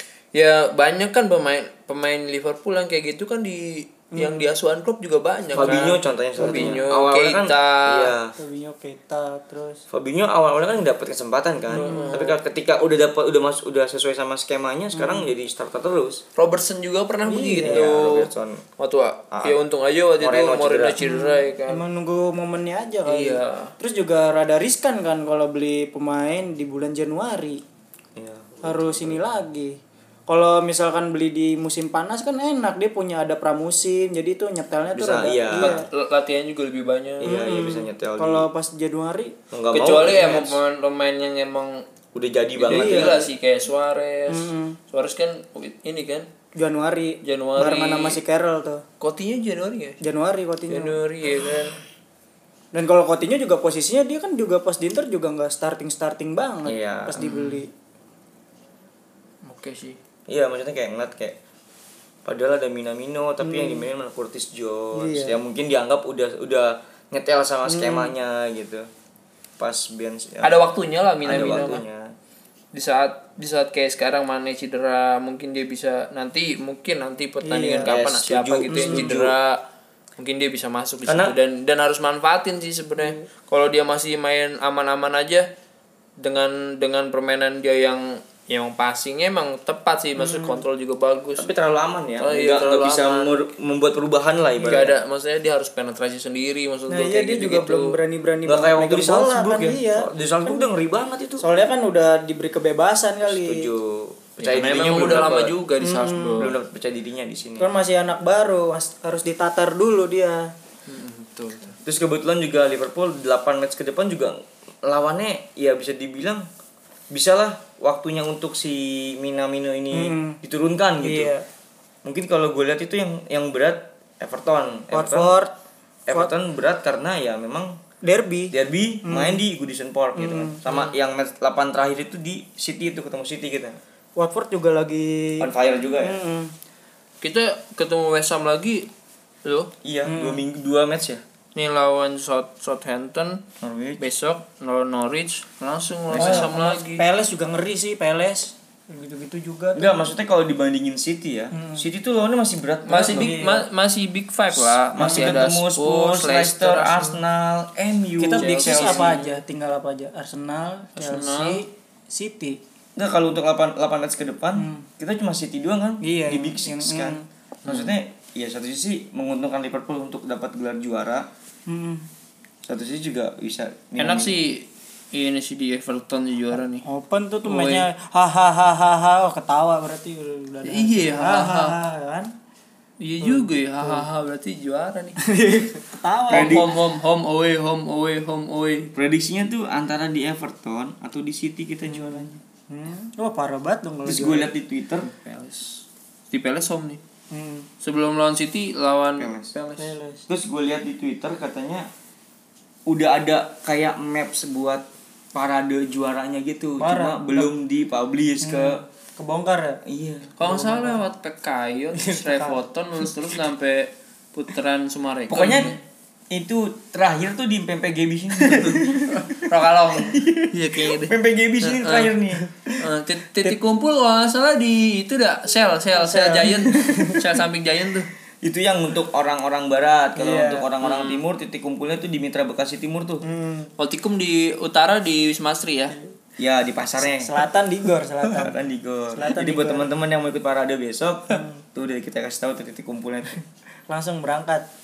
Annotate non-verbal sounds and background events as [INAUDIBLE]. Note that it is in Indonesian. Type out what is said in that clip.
ya banyak kan pemain pemain Liverpool yang kayak gitu kan di yang di asuhan klub juga banyak Hmm. Fabinho kan contohnya salah satunya Fabinho awalnya kan Keita. iya Fabinho Keita terus Fabinho awalnya kan dapat kesempatan kan Hmm. tapi kan ketika udah dapat udah masuk udah sesuai sama skemanya sekarang jadi starter terus Robertson juga pernah begitu Iya, Robertson. Ah. waktu ya untung aja waktu Moreno itu Moreno cedera. Hmm. Iya. cedera ya kan emang nunggu momennya aja kali. Iya. Terus juga rada riskan kan kalau beli pemain di bulan Januari. Iya. Harus ini lagi. kalau misalkan beli di musim panas kan enak dia punya ada pramusim jadi itu nyetelnya tuh Bisa, rada- iya. L- latihan juga lebih banyak Iya, iya bisa nyetel. di- kalau pas Januari Mau nggak mau, Hmm. kecuali emang iya. pemain-pemain yang emang udah jadi gila, banget ya. gila sih kayak Suarez Hmm. Suarez kan ini kan Januari Januari. barengan sama si Carroll tuh Kotinya Januari ya Januari Iya. Coutinho Januari ya [SIGHS] kan dan kalau Coutinho juga posisinya dia kan juga pas di Inter juga nggak starting starting banget Iya. pas dibeli oke sih Iya, maksudnya kayak ngeliat kayak padahal ada Minamino tapi yang Hmm. dimainin malah Curtis Jones. Iya. Ya mungkin dianggap udah udah nyetel Hmm. sama skemanya gitu. Pas bench ya. ada waktunya lah Mina ada Mina waktunya. di saat di saat kayak sekarang Mane cedera mungkin dia bisa nanti mungkin nanti Iya. pertandingan kapan Yes, siapa setuju, gitu yang cedera mungkin dia bisa masuk di Karena- situ dan dan harus manfaatin sih sebenarnya Hmm. kalau dia masih main aman-aman aja dengan dengan permainan dia yang yang passingnya emang tepat sih maksud Hmm. kontrol juga bagus Tapi terlalu aman ya. Oh, iya, Nggak- nggak terlalu bisa aman. mer- membuat perubahan lah nggak ibaratnya. ada maksudnya dia harus penetrasi sendiri maksud Iya. nah gue iya kayak dia gitu, juga belum berani berani Nggak kayak waktu di Salzburg kan, ya. iya Di Salzburg udah ngeri banget itu. soalnya kan udah diberi kebebasan kali Setuju. Ya, Percaya karena dirinya emang belum udah lama dapet. juga di Hmm. Salzburg Belum dapat percaya dirinya di sini. kan masih anak baru mas- harus ditatar dulu dia Mm, betul, betul. Terus kebetulan juga Liverpool 8 match ke depan juga lawannya ya bisa dibilang bisalah waktunya untuk si Minamino ini Hmm. diturunkan gitu. Iya. Mungkin kalau gue lihat itu yang yang berat Everton. Everton, Watford Everton berat karena ya memang derby derby Hmm. main di Goodison Park gitu kan. Sama yang match 8 terakhir itu di City itu ketemu City gitu. Watford juga lagi On fire juga ya. Mm-mm. kita ketemu West Ham lagi loh Iya, Hmm. dua minggu dua match ya. Ini lawan South Southampton Norwich. besok lawan Norwich langsung lawan West Ham lagi. Peles juga ngeri sih Peles gitu-gitu juga tuh. Enggak, maksudnya kalau dibandingin City ya. Hmm. City tuh lawannya masih berat banget Masih loh. big ma- masih big five lah, masih masih, ada ketemu Spurs, Leicester, Arsenal, MU. kita big six Chelsea. apa aja tinggal apa aja Arsenal, Chelsea City Nah, kalau untuk 8 8 match ke depan, kita cuma City doang kan Hmm. Iya, di yang- big six yang- hmm. kan. Maksudnya ya satu sisi menguntungkan Liverpool untuk dapat gelar juara, Mm-mm. satu sisi juga bisa Enak sih ini sih di Everton di juara nih. Open tuh tuh mainnya hahaha Oh, ketawa berarti udah ada. Iya, hahaha. Hahaha, kan Oh, Iya juga ya, hahaha berarti juara [LAUGHS] nih. ketawa Eh. home, home home home away home away home away. Prediksinya tuh antara di Everton atau di City kita juaranya. hmm. wah parah banget dong kalau Terus juara. gue lihat di Twitter, Palace. Di Palace home nih. hmm. Sebelum lawan City lawan Palace. Palace. Peles. terus gue lihat di Twitter katanya udah ada kayak maps buat parade juaranya gitu, Parah. Hmm. cuma belum dipublish ke kebongkar ya Iya. Kalau nggak salah lewat [LAUGHS] PKI, Revoton, lulus terus sampai putaran Sumarekon. Pokoknya itu terakhir tuh di PMPG sini. Rokalong. [LAUGHS] Iya kayaknya deh. PMPG sini terakhir nih. Eh, tit- titik kumpul kalau nggak salah di itu dah sel sel sel [LAUGHS] giant sel samping giant tuh [LAUGHS] Itu yang untuk orang-orang barat. Kalau Iya. Hmm. untuk orang-orang timur titik kumpulnya tuh di Mitra Bekasi Timur tuh. Otikum di utara di Wisma Asri ya Ya di pasarnya. selatan di gor selatan Selatan di Gor. Selatan Jadi di buat Gor. teman-teman yang mau ikut parade besok, tuh udah kita kasih tahu tuh titik kumpulnya tuh. langsung berangkat